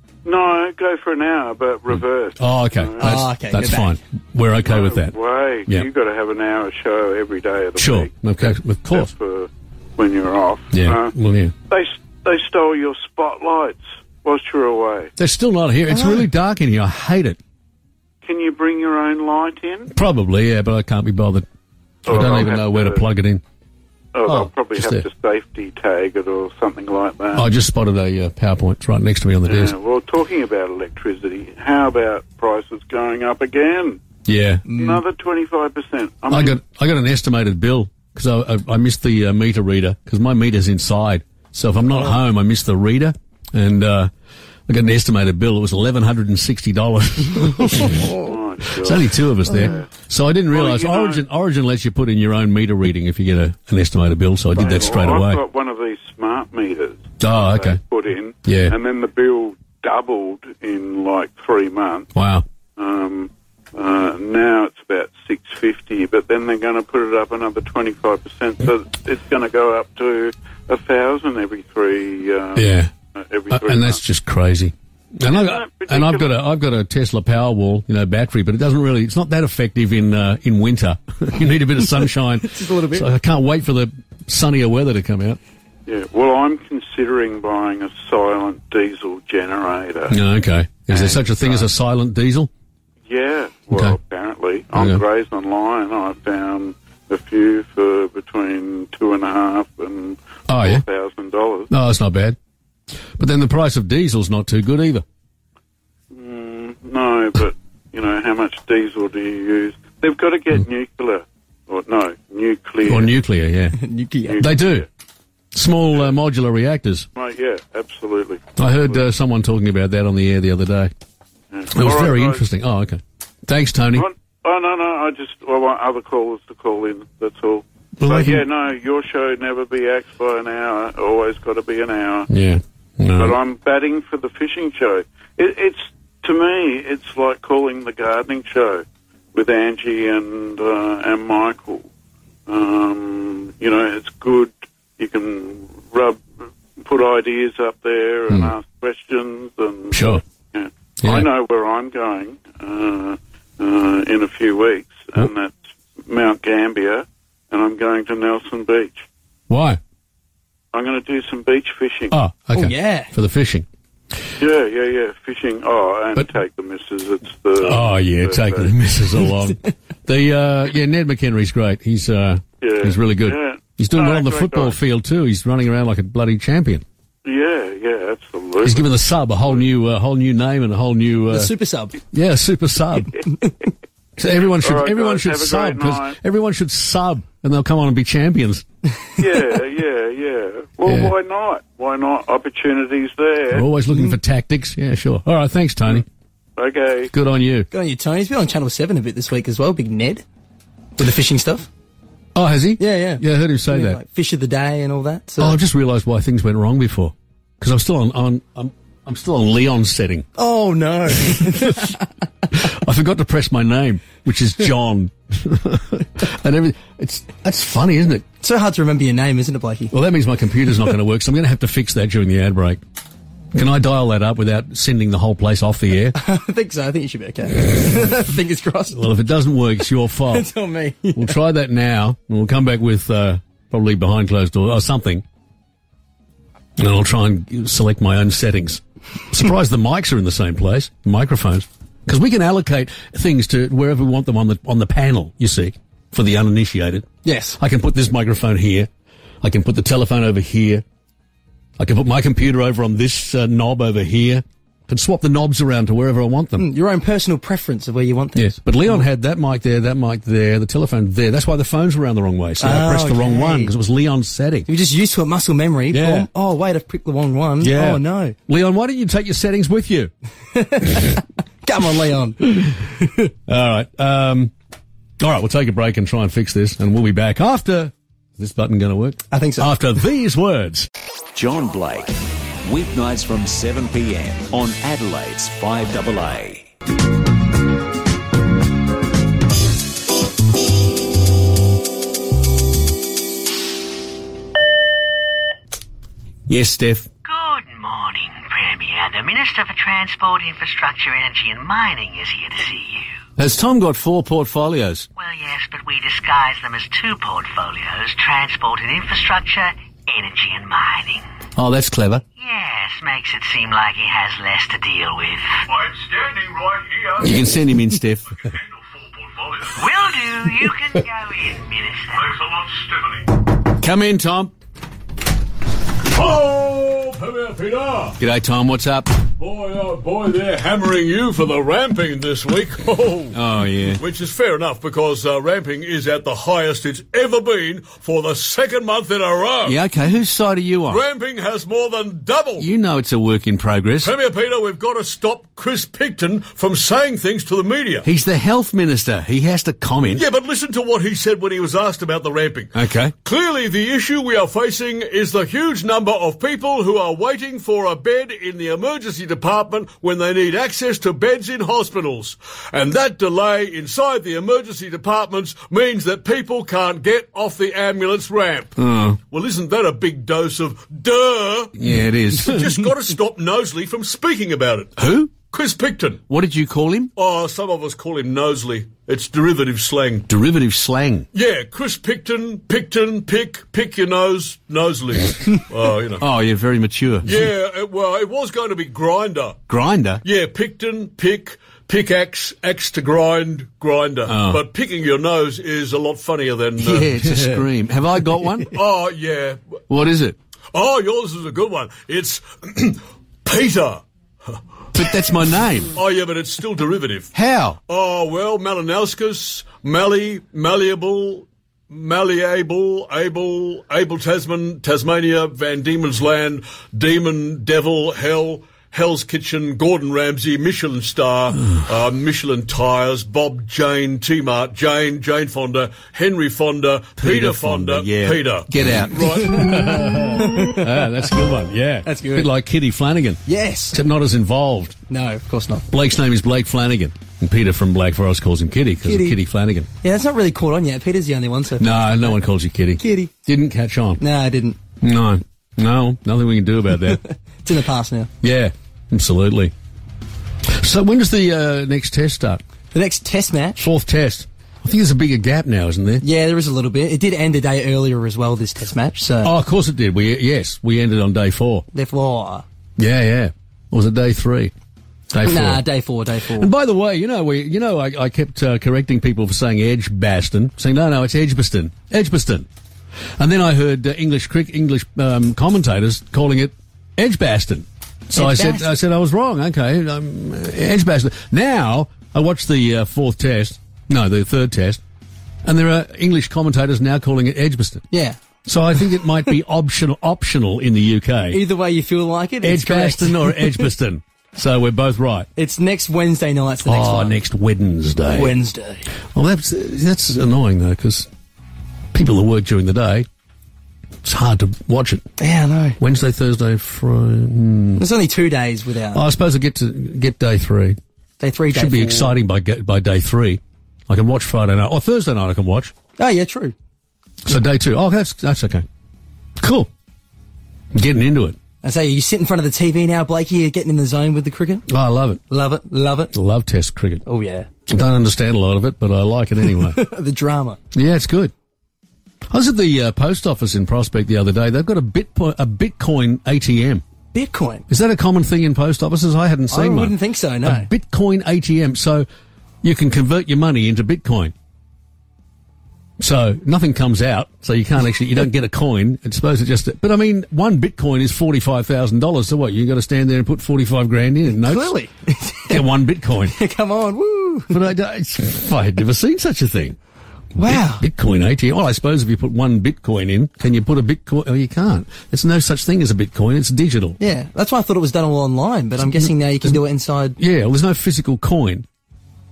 No, go for an hour, but reverse. Oh, okay. That's, okay, that's you're fine. back. We're okay with that. Way, Yeah. you've got to have an hour show every day of the Sure. week. Okay. Of course. except for when you're off. Yeah. Uh, well, yeah. they s- they stole your spotlights whilst you were away. They're still not here. It's really dark in here. I hate it. Can you bring your own light in? Probably, yeah, but I can't be bothered. Or I don't Oh, I'll even have know where to plug it in. Oh, Oh, I'll probably just have to there. safety tag it or something like that. I just spotted a uh, PowerPoint It's right next to me on the yeah, desk. well, talking about electricity, how about prices going up again? Yeah. Another 25%. I, mean, Mm. I got I got an estimated bill because I, I I missed the uh, meter reader because my meter's inside. So if I'm Oh. not home, I miss the reader, and uh, I got an estimated bill. It was eleven hundred and sixty dollars. my God. It's only two of us there, so I didn't realise you know- Origin Origin lets you put in your own meter reading if you get a, an estimated bill. So I did that straight Well, away. I've got one of these smart meters. Oh, they okay. Put in. Yeah. And then the bill doubled in like three months. Wow. Um, uh, now it's about six fifty, but then they're going to put it up another twenty five percent, so it's going to go up to a thousand every three. Um, Yeah. uh, Every Uh, three. and that's just crazy. And I got, Isn't that and I've got ridiculous? a I've got a Tesla Powerwall, you know, battery, but it doesn't really it's not that effective in uh, in winter. you need a bit of sunshine. just a little bit. So I can't wait for the sunnier weather to come out. months. yeah. Well, I'm considering buying a silent diesel generator. No, okay. Is there And, such a thing as a silent diesel? Yeah. Well, Okay. apparently on Okay. Grays Online, I found a few for between two and a half and Oh, yeah. four thousand dollars. No, that's not bad. But then the price of diesel's not too good either. No, but you know how much diesel do you use? They've got to get nuclear, or no, nuclear. Hmm. Or nuclear, yeah. Nuclear. They do. Small uh, modular reactors. Right, yeah, absolutely. I heard uh, someone talking about that on the air the other day. It was very interesting. Oh, okay. Thanks, Tony. Oh no, no, I just I want other callers to call in. That's all. Well, I but can- yeah, no, your show never be axed by an hour. Always got to be an hour. Yeah. No. But I'm batting for the fishing show. It, it's to me, it's like calling the gardening show with Angie and uh, and Michael. Um, you know, it's good. You can rub, put ideas up there and ask questions. And Mm. Sure. yeah. Yeah. I know where I'm going uh, uh, in a few weeks, and that's Mount Gambier, and I'm going to Nelson Beach. Why? I'm going to do some beach fishing. Oh, okay. Oh, yeah. For the fishing. Yeah, yeah, yeah. Fishing. Oh, and But- take the missus. It's the. Oh yeah, taking the missus along. the uh, yeah, Ned McHenry's great. He's uh, Yeah. he's really good. Yeah. He's doing No, well on the great football guy. field too. He's running around like a bloody champion. Yeah, yeah, absolutely. He's given the sub a whole new uh, whole new name and a whole new uh, The super sub. yeah super sub. so everyone should All right, everyone guys, should have a great sub because night. everyone should sub and they'll come on and be champions. yeah, yeah, yeah. Well, Yeah. why not? Why not? Opportunities there. We're always Mm-hmm. looking for tactics. Yeah, sure. All right, thanks, Tony. Okay. Good on you. Go on, you Tony. He's been on Channel 7 a bit this week as well, Big Ned. With the fishing stuff. Oh, has he? Yeah, yeah. Yeah, I heard him say Yeah, that. like fish of the day and all that. So. Oh, I've just realised why things went wrong before. Because I'm still on, on I'm, I'm still on Leon's setting. Oh, no. I forgot to press my name, which is John. and every, it's that's funny, isn't it? so hard to remember your name, isn't it, Blakey? Well, that means my computer's not going to work, so I'm going to have to fix that during the ad break. Can I dial that up without sending the whole place off the air? I think so. I think you should be okay. Fingers crossed. Well, if it doesn't work, it's your fault. It's on me. We'll try that now, and we'll come back with uh, probably behind closed doors or something. And I'll try and select my own settings. Surprised the mics are in the same place, microphones. Because we can allocate things to wherever we want them on the on the panel. You see, for the uninitiated, Yes. I can put this microphone here. I can put the telephone over here. I can put my computer over on this uh, knob over here. Can swap the knobs around to wherever I want them. Your own personal preference of where you want things. Yes, but Leon had that mic there, that mic there, the telephone there. That's why the phones were around the wrong way. So I Oh, pressed the wrong okay. one because it was Leon's setting. You're just used to it, muscle memory. Yeah. Oh, oh, wait, I've picked the wrong one. Oh, no. Leon, why don't you take your settings with you? Come on, Leon. All right. Um, all right, we'll take a break and try and fix this, and we'll be back after. Is this button going to work? I think so. After these words. John Blake. Weeknights from 7 p.m. on Adelaide's 5AA. Yes, Steph. Good morning, Premier. The Minister for Transport, Infrastructure, Energy and Mining is here to see you. Has Tom got four portfolios? Well, yes, but we disguise them as two portfolios transport and infrastructure, energy and mining. Oh, that's clever. Yes, makes it seem like he has less to deal with. I'm standing right You here. can send him in, Steph. Handle full portfolio. Will do. You can go in, Minister. Thanks a lot, Stephanie. Come in, Tom. Oh, Premier Peter. G'day, Tom. What's up? Boy, oh boy, they're hammering you for the ramping this week. Oh. Oh, yeah. Which is fair enough because uh, ramping is at the highest it's ever been for the second month in a row. Yeah, okay. Whose side are you on? Ramping has more than doubled. You know it's a work in progress. Premier Peter, we've got to stop Chris Picton from saying things to the media. He's the health minister. He has to comment. Yeah, but listen to what he said when he was asked about the ramping. Okay. Clearly, the issue we are facing is the huge number of people who are waiting for a bed in the emergency department when they need access to beds in hospitals. And that delay inside the emergency departments means that people can't get off the ambulance ramp. Hmm. Well, isn't that a big dose of duh? Oh, Yeah, it is. Just got to stop Nosley from speaking about it. Who? Chris Picton. What did you call him? Oh, some of us call him Nosley. It's derivative slang. Derivative slang. Yeah, Chris Picton, Picton, Pick, Pick Your Nose, Nosley. oh, you know. Oh, you're very mature. Yeah, it, well, it was going to be Grinder. Grinder. Yeah, Picton, Pick, Pickaxe, Axe to Grind, Grinder. But picking your nose is a lot funnier than. Uh, Yeah, it's a scream. Have I got one? Oh, yeah. What is it? Oh, yours is a good one. It's Peter. But that's my name. Oh, yeah, but it's still derivative. How? Oh, well, Malinowskis, Mallee, Malleable, Malleable, Able, Able Tasman, Tasmania, Van Diemen's Land, Demon, Devil, Hell, Hell's Kitchen, Gordon Ramsay, Michelin Star, uh, Michelin Tires, Bob Jane, T Mart, Jane, Jane Fonda, Henry Fonda, Peter, Fonda, yeah. Peter. Get out. Right. Ah, that's a good one. Yeah. That's good. bit like Kitty Flanagan, yes. except not as involved. No, of course not. Blake's name is Blake Flanagan. And Peter from Black Forest calls him Kitty because of Kitty. Kitty Flanagan. Yeah, that's not really caught on yet. Peter's the only one so far. No, no one calls you Kitty. Kitty. Didn't catch on. No, I didn't. No. No, nothing we can do about that. It's in the past now. yeah, absolutely. So when does the uh, next test start? The next test match. Fourth test. I think there's a bigger gap now, isn't there? Yeah, there is a little bit. It did end a day earlier as well, this test match, so Oh, of course it did. We yes, we ended on day four. therefore. Yeah, yeah. Or was it day three? Day four. Nah, day four, day four. and by the way, you know, we, you know, I, I kept uh, correcting people for saying Edgebaston, saying no, no, it's Edgbaston, Edgbaston, and then I heard uh, English crick English um, commentators calling it Edgebaston. So I said, Edgbaston. I said I was wrong. Okay, um, Edgebaston. Now I watched the uh, fourth test, no, the third test, and there are English commentators now calling it Edgbaston. Yeah. So I think it might be optional optional in the UK. Either way you feel like it, it's correct. Edgbaston or Edgbaston. So we're both right. It's next Wednesday night's the next oh, one. next Wednesday. Wednesday. well, that's that's annoying though because people that work during the day, it's hard to watch it. Yeah, I know. Wednesday, Thursday, Friday. hmm. There's only two days without. I suppose I get to get day three. day three, day Should be four. exciting by ga- by day three. I can watch Friday night or Thursday night. I can watch. Oh, yeah, true. So day two. Oh, that's that's okay. Cool. Getting into it. I say, you sit in front of the TV now, Blakey, you're getting in the zone with the cricket. Oh, I love it. Love it, love it. Love Test cricket. Oh, yeah. I don't understand a lot of it, but I like it anyway. the drama. yeah, it's good. I was at the uh, post office in Prospect the other day. They've got a Bitcoin, a Bitcoin ATM. Bitcoin. Is that a common thing in post offices? I hadn't seen I one. wouldn't think so. No. A Bitcoin ATM. So you can convert your money into Bitcoin. So nothing comes out. So you can't actually, you don't get a coin. I suppose it just, but I mean, one Bitcoin is $45,000. So what? you got to stand there and put 45 grand in and notes? Clearly. Get one Bitcoin. Come on. Woo. But I, don't- I had never seen such a thing. Wow. Bitcoin ATM. Well, I suppose if you put one Bitcoin in, can you put a Bitcoin? Oh, you can't. There's no such thing as a Bitcoin. It's digital. Yeah, that's why I thought it was done all online, but I'm guessing now you can do it inside. Yeah, well, there's no physical coin.